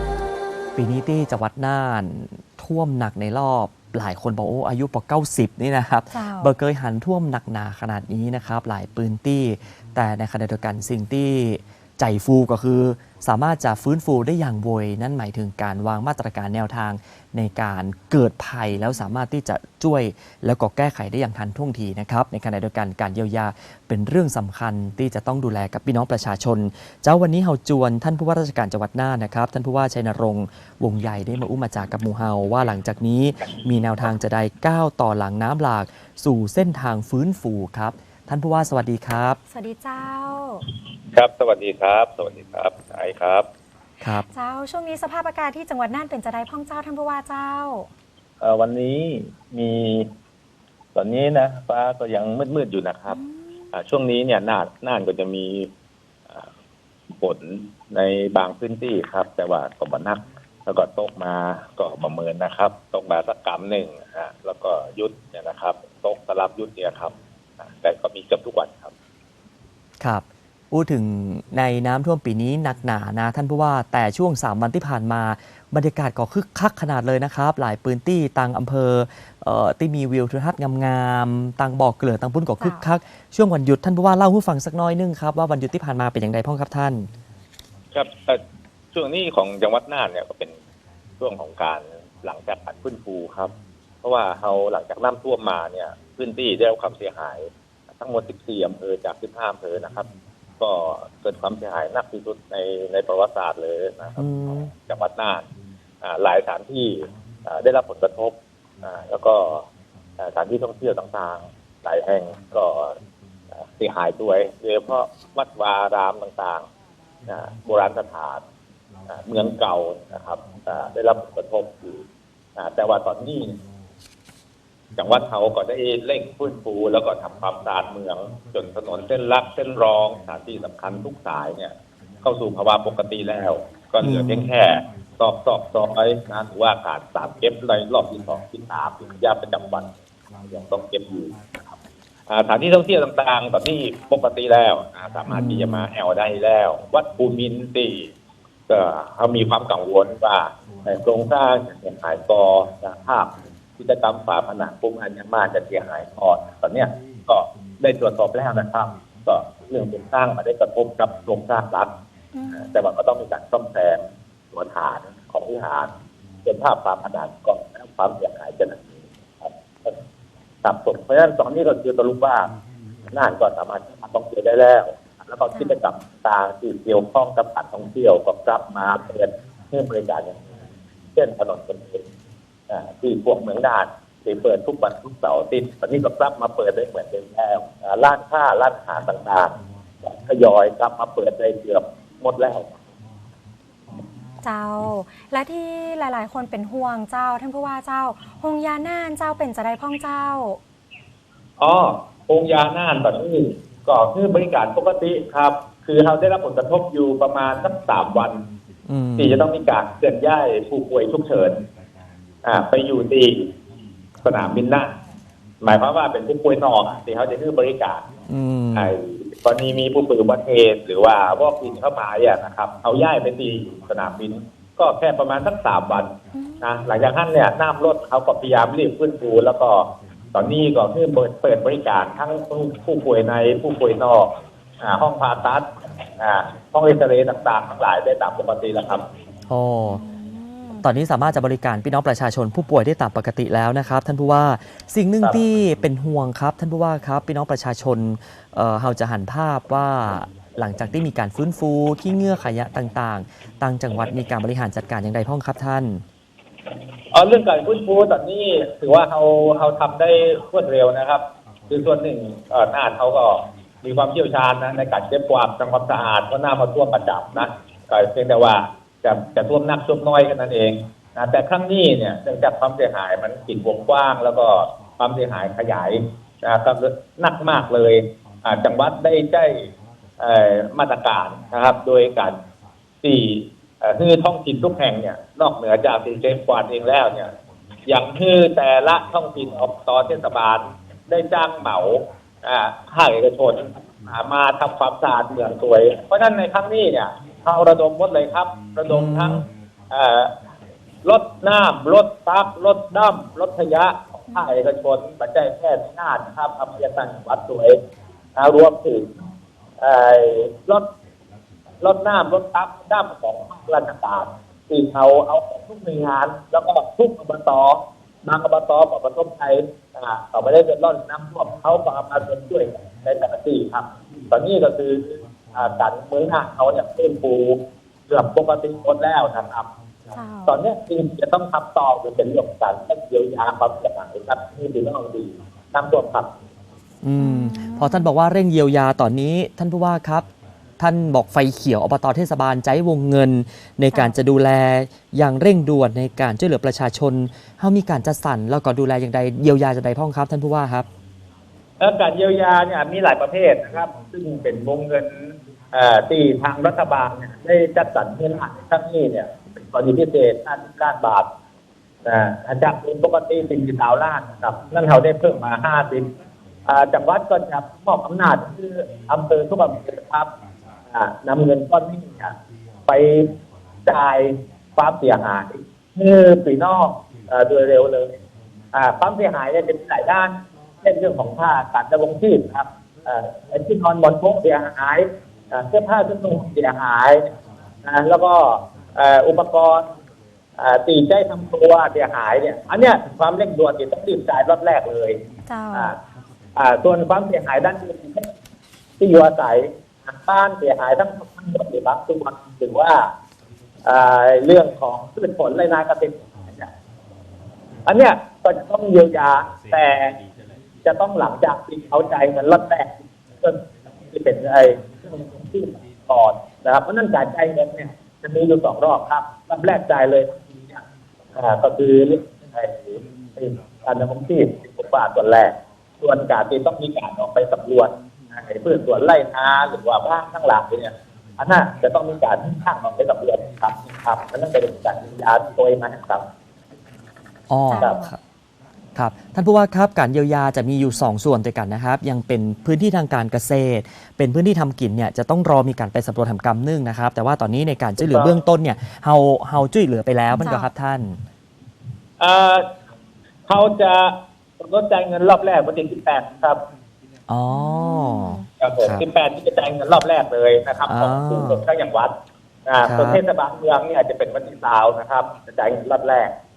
ปีนี้ที่จังหวัดน่านท่วมหนักในรอบหลายคนบอกโอ้อายุปอ90 นี่นะครับเจ้าเบอร์เกยหันท่วมหนักหนาขนาดนี้นะครับ หลายปืนตี้ แต่ในขณะเดียวกันสิ่งที่ใจฟูก็คือ สามารถจะฟื้นฟูได้อย่างโวย นั่นหมายถึงการวางมาตรการแนวทาง ในการเกิดภัยแล้วสามารถที่จะช่วยแล้วก็แก้ไขได้อย่างทันท่วงทีนะครับในขณะเดียวกันการเยียวยาเป็นเรื่องสำคัญที่จะต้องดูแลกับพี่น้องประชาชน เจ้าวันนี้เฮาจวนท่านผู้ว่าราชการจังหวัดน่านนะครับ ท่านผู้ว่าชัยนรงค์วงใหญ่ได้มาอุ้มมาจากกับหมูเฮาว่าหลังจากนี้มีแนวทางจะได้ก้าวต่อหลังน้ำหลาก สู่เส้นทางฟื้นฟูครับท่านผู้ว่าสวัสดีครับ สวัสดีเจ้า ครับ สวัสดีครับ สวัสดีครับไอครับ ครับเจ้าช่วงนี้สภาพอากาศที่จังหวัดน่านเป็นจะได้พ่องเจ้าท่านผู้ว่าเจ้าเอ่อวันนี้มีตอนนี้นะฟ้าก็ยังมืดๆอยู่นะครับอ่าช่วงนี้เนี่ยน่านน่านก็จะมีอ่าฝนในบางพื้นที่ครับ แต่ว่าก็บ่หนัก แล้วก็ตกมาก็ประเมินนะครับตกมาสักกำหนึ่งฮะแล้วก็หยุดเนี่ยนะครับ ตกสลับหยุดเนี่ยครับอ่าแต่ก็มีเกือบทุกวันครับ ครับ พูดถึงในน้ำท่วมปีนี้หนักหนานะท่านผู้ว่าแต่ช่วง 3 วันที่ผ่านมา บรรยากาศก็คึกคักขนาดเลยนะครับ หลายพื้นที่ต่างอำเภอเอ่อที่มีวิวทิวทัศน์งามๆต่างบ่อเกลือต่างปุ้นก็คึกคัก ช่วงวันหยุดท่านผู้ว่าเล่าให้ฟังสักน้อยนึงครับว่าวันหยุดที่ผ่านมาเป็นอย่างไรพ่องครับท่าน ครับช่วงนี้ของจังหวัดน่านเนี่ยก็เป็นช่วงของการหลังจากการฟื้นฟูครับ เพราะว่าเราหลังจากน้ำท่วมมาเนี่ยพื้นที่ได้รับความเสียหาย ทั้งหมด 14อำเภอจาก 15อำเภอนะครับ ก็เกิดความเสียหายหนักที่สุดในในประวัติศาสตร์เลยนะครับอืม จังหวัดน่านอ่าหลายสถานที่อ่าได้รับผลกระทบอ่าแล้วก็อ่าสถานที่ท่องเที่ยวต่างๆ หลายแห่งก็อ่าเสียหายด้วยโดยเฉพาะวัดวาอารามต่างๆอ่าโบราณสถานอ่าเมืองเก่านะครับอ่าได้รับผลกระทบอยู่อ่าแต่ว่าตอนนี้ จังหวัดเขาก็ได้เร่งฟื้นฟู แล้วก็ทำความสะอาดเมือง จนถนนเส้นลักเส้นรองสถานที่สำคัญทุกสายเนี่ย เข้าสู่ภาวะปกติแล้ว ก็เหลือเพียงแค่ซอกซอกซอยนะหรือว่าขาดสามเก็บในรอบที่สองที่สามที่ยาประจำวันยังต้องเก็บอยู่นะครับสถานที่ท่องเที่ยวต่างๆตอนนี้ปกติแล้วสามารถที่จะมาแอลได้แล้ว วัดภูมินทรีก็เขามีความกังวลว่าโครงสร้างเสียหายก่อภาพ กิจกรรมฝาผนังปุ่มอัญมาจะเสียหายก่อนตอนเนี้ยก็ได้ตรวจสอบแล้วนะครับ ก็เรื่องโครงสร้างไมาได้กระทบกับโครงสร้างรัฐแต่ว่าก็ต้องมีการซ่อมแซมตัวฐานของวิหารเป็นภาพความผนังก่อนและความเสียหายจะหนักครับครับผมเพราะฉะนั้นตอนนี้เราคือตรุปว่าน่านก็สามารถที่จะท่องเที่ยวได้แล้ว แล้วก็กิจกรรมต่างที่เกี่ยวข้องกับการท่องเที่ยวก็กลับมาเปิดให้บริการอย่างเช่นถนนคนเดินอ่า ที่พวกเมืองน่านที่เปิดทุกวันทุกเสาร์อาทิตย์ตอนนี้ก็กลับมาเปิดได้เหมือนเดิมแล้วอ่าร้านค้าร้านอาหารต่างๆทยอยกลับมาเปิดได้เกือบหมดแล้วเจ้า และที่หลาย ๆ คนเป็นห่วงเจ้าท่านผู้ว่าเจ้าหงยาน่านเจ้าเป็นจะได้พ่องเจ้าอ๋อโรงยาน่านตอนนี้ก็คือบริการปกติครับ คือเราได้รับผลกระทบอยู่ประมาณสักสามวันอืมที่จะต้องมีการเคลื่อนย้ายผู้ป่วยฉุกเฉิน อ่า ไปอยู่ที่สนามบินน่านหมายความว่าเป็นผู้ป่วยนอกอะที่เขาจะคือบริการอืมไอ้กรณีมีผู้ป่วยอุบัติเหตุหรือว่าวอกอินเข้ามาเนี่ยนะครับ เอาย้ายไปที่สนามบิน ก็แค่ประมาณสักสามวันนะหลังจากนั้นเนี่ยน้ำลดเขาก็พยายามรีบฟื้นฟูแล้วก็ตอนนี้ก็คือเปิดเปิดบริการทั้งผู้ผู้ป่วยในผู้ป่วยนอกอ่าห้องผ่าตัดอ่าห้องเอ็กซเรย์ต่างๆ ทั้งหลายได้ตามปกติแล้วครับโอ้ ตอนนี้สามารถจะบริการพี่น้องประชาชนผู้ป่วยได้ตามปกติแล้วนะครับ ท่านผู้ว่าสิ่งหนึ่งที่เป็นห่วงครับ ท่านผู้ว่าครับพี่น้องประชาชนเอ่อเราจะหันภาพว่าหลังจากที่มีการฟื้นฟูขี้เงื่อขยะต่างๆ ต่างจังหวัดมีการบริหารจัดการอย่างไรพ้องครับท่าน เออเรื่องการฟื้นฟูตอนนี้ถือว่าเขาเขาทำได้รวดเร็วนะครับ คือส่วนหนึ่งเอ่อน่านเขาก็มีความเชี่ยวชาญนะในการเก็บความทำความสะอาดเพราะหน้ามาท่วมประจับนะก็เพียงแต่ว่า จะจะท่วมนักท่วมน้อยกันนั่นเองนะแต่ครั้งนี้เนี่ยเนื่องจากความเสียหายมันกินวงกว้าง แล้วก็ความเสียหายขยายนะครับหนักมากเลยจังหวัดได้ใช้มาตรการนะครับ โดยการที่เอ่อคือท้องถิ่นทุกแห่งเนี่ย นอกเหนือจากที่เซฟกวาดเองแล้วเนี่ยอย่างคือแต่ละท้องถิ่นอบตเทศบาลได้จ้างเหมาอ่าภาคเอกชนมาทำความสะอาดเมืองสวย เพราะฉะนั้นในครั้งนี้เนี่ย เราระดมหมดเลยครับ ระดมทั้งเอ่อรถน้ำรถซับรถดั้มรถขยะของภาคเอกชนปัจจัยแพทย์น่านนะครับอำเภอสันวัดสวยอ่ารวมถึงเอ่อรถรถน้ำรถตับด้ามของภาคราชการที่เขาเอาของทุกหน่วยงาน แล้วก็ทุกอบตบางอบตบอกประสบภัยอ่าเขาไม่ได้เดือดร้อนน้ำท่วมเขาก็เอามาเป็นช่วยในแต่ละที่ครับ ตอนนี้ก็คือ อ่าการเมืองหน้าเขาเนี่ยฟื้นฟูเกือบปกติหมดแล้วนะครับเจ้าตอนนี้จริงจะต้องทำต่อคือเป็นเรื่องของการเยียวยาความเสียหายครับนี่คือเรื่องดีน้ำท่วมครับอืมพอท่านบอกว่าเร่งเยียวยาตอนนี้ ท่านผู้ว่าครับ ท่านบอกไฟเขียวอบตเทศบาลใจวงเงิน ในการจะดูแลอย่างเร่งด่วนในการช่วยเหลือประชาชนเฮามีการจัดสรรแล้วก็ดูแลอย่างใดเยียวยาจะใดพ้องครับ ท่านผู้ว่าครับ แล้วการเยียวยาเนี่ยมีหลายประเภทนะครับ ซึ่งเป็นวงเงินที่ทางรัฐบาลเนี่ยได้จัดสรรเงินให้ครั้งนี้เนี่ยเป็นกรณีพิเศษห้าสิบล้านบาทนะจากเงินปกติสี่สิบสาวล้านนะครับ นั่นเราได้เพิ่มมาห้าสิบจังหวัดก็จะมอบอำนาจคืออำเภอทุกอำเภอครับนำเงินก้อนนี้เนี่ยไปจ่ายความเสียหายคือปีนอ่อโดยเร็วเลยความเสียหายเนี่ยจะมีหลายด้าน เช่นเรื่องของผ้าการดำรงชีพครับเอ่อไอ้ที่นอนบนโต๊ะเสียหายอ่าเสื้อผ้าเครื่องนุ่งเสียหายนะแล้วก็เอ่ออุปกรณ์อ่าตีใจทำตัวเสียหายเนี่ย อันเนี้ยความเร่งด่วนที่ต้องรีบจ่ายรอบแรกเลยเจ้าอ่าอ่าส่วนความเสียหายด้านอื่นที่อยู่อาศัยบ้านเสียหายทั้งทั้งหมดหรือบางส่วนหรือว่าอ่าเรื่องของพืชผลไรนาเกษตรเนี่ยอันเนี้ยก็จะต้องเยียวยาแต่ จะต้องหลังจากที่เขาใจายเงินรอบแรกก็ที่เป็นไอ้เครื่องมือที่ก่อนนะครับเพราะฉะนั้นการจ่ายเงินเนี่ยจะมีอยู่สองรอบครับรอบแรกจ่ายเลยเนี่ยอ่าก็คือเรื่องไอ้ไอ้การดำรงชีพสิบบาทส่วนแรก ส่วนการที่ต้องมีการออกไปสำรวจไอ้พืชสวนไร่นาหรือว่าบ้านข้างหลังเนี่ยอันนั้นจะต้องมีการที่ข้างออกไปสำรวจครับครับอันนั้นเป็นการเยียวยาตัวเองนะครับอ๋อครับ ครับครับท่านผู้ว่าครับการเยียวยาจะมีอยู่ 2 ส่วนด้วยกันนะครับ ยังเป็นพื้นที่ทางการเกษตร เป็นพื้นที่ทำกินเนี่ยจะต้องรอมีการไปสำรวจทำกรรมนึ่งนะครับ แต่ว่าตอนนี้ในการช่วยเหลือเบื้องต้นเนี่ยเฮาเฮาช่วยเหลือไปแล้วมันก็ครับท่านเอ่อเขาจะลดจ่ายเงินรอบแรกวันที่18ครับอ๋อครับผมครับ18ที่จะจ่ายเงินรอบแรกเลยนะครับอ่าของสูงสุดทั้งอย่างวัดอ่าครับส่วนเทศบาลเมืองเนี่ยจะเป็นวันที่สาวนะครับจะจ่ายเงินรอบแรก